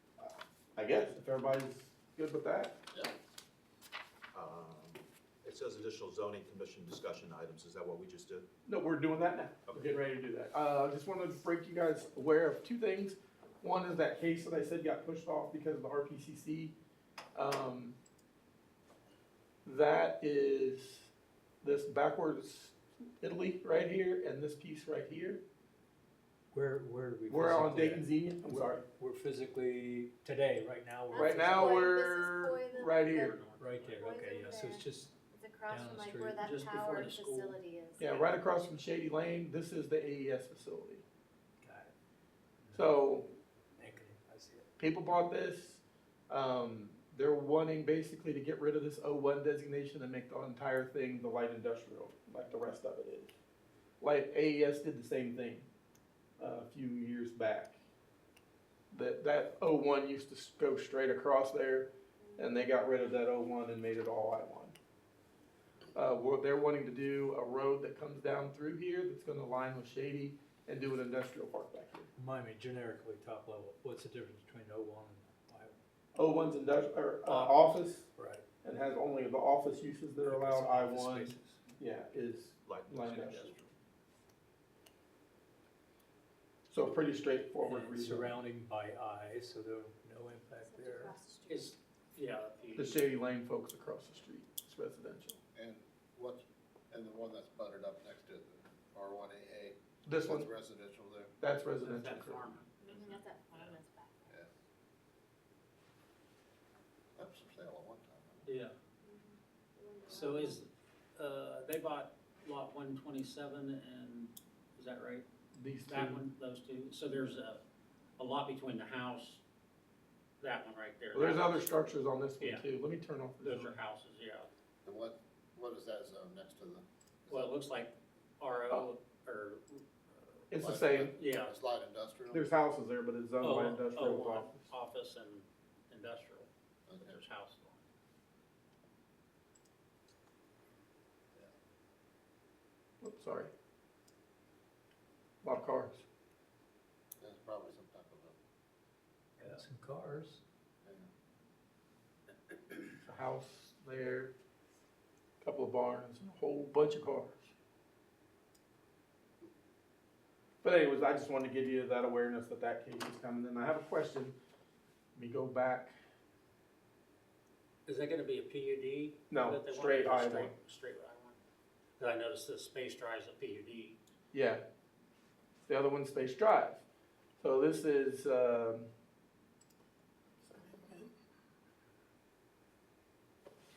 I guess, if everybody's good with that. um, it says additional zoning commission discussion items, is that what we just did? No, we're doing that now. We're getting ready to do that. Uh, just wanted to break you guys aware of two things. One is that case that I said got pushed off because of the RPCC. Um, that is this backwards Italy right here and this piece right here. Where, where do we? We're on physically Dayton's at? Union, I'm sorry. We're physically, today, right now, we're. Right now, Boy, this is we're Boy, the- right the- here. Right there, Boys okay, over yeah, so there. it's just, It's across Down from the like street, where that just before power the school. facility is. Yeah, right across from Shady Lane, this is the AES facility. got it. So Okay, I see it. people bought this. Um, they're wanting basically to get rid of this O1 designation and make the entire thing the light industrial, like the rest of it is. Like AES did the same thing uh, a few years back. That that O1 used to s- go straight across there, and they got rid of that O1 and made it all I1. Uh, what they're wanting to do a road that comes down through here that's going to line with Shady and do an industrial park back here. Remind me generically, top level, what's the difference between O one and O1's industrial or uh, office. Y? Right. and has only the office uses that are allowed, I Office one, spaces. yeah, is, Like, Light industrial. so pretty straightforward And reason. Surrounding by I, so there no impact there. Is, yeah, The Shady Lane folks across the street, it's residential. And what's, and the one that's buttered up next to it, R one A This one, Residential there. that's the, residential. that farm. Mhm, That's that farm that's back. That was for sale at one time. Yeah, so is, uh, they bought lot one twenty-seven and, is that right? These That two, one, those two, so there's a, a lot between the house, that one right there. Well, there's other structures on this Yeah. one too, let me turn off. the Those are houses, yeah, And what, what is that zone next to the? well, it looks like Oh. RO, or, It's the same, yeah, It's light industrial? there's houses there, but it's oh, owned by oh, industrial one, office. office and industrial, but Okay. there's houses on it. oh. Oops, sorry. Lot of cars, That's probably some type of a, Got some cars. yeah. a house there, couple of barns, and a whole bunch of cars. But anyways, I just wanted to give you that awareness that that case is coming, and I have a question. Let me go back, Is that gonna be a PUD? no, that they want? straight I one, Straight straight I one. Cause I noticed the space drive's a PUD. yeah. The other one's Space Drive. So this is, um,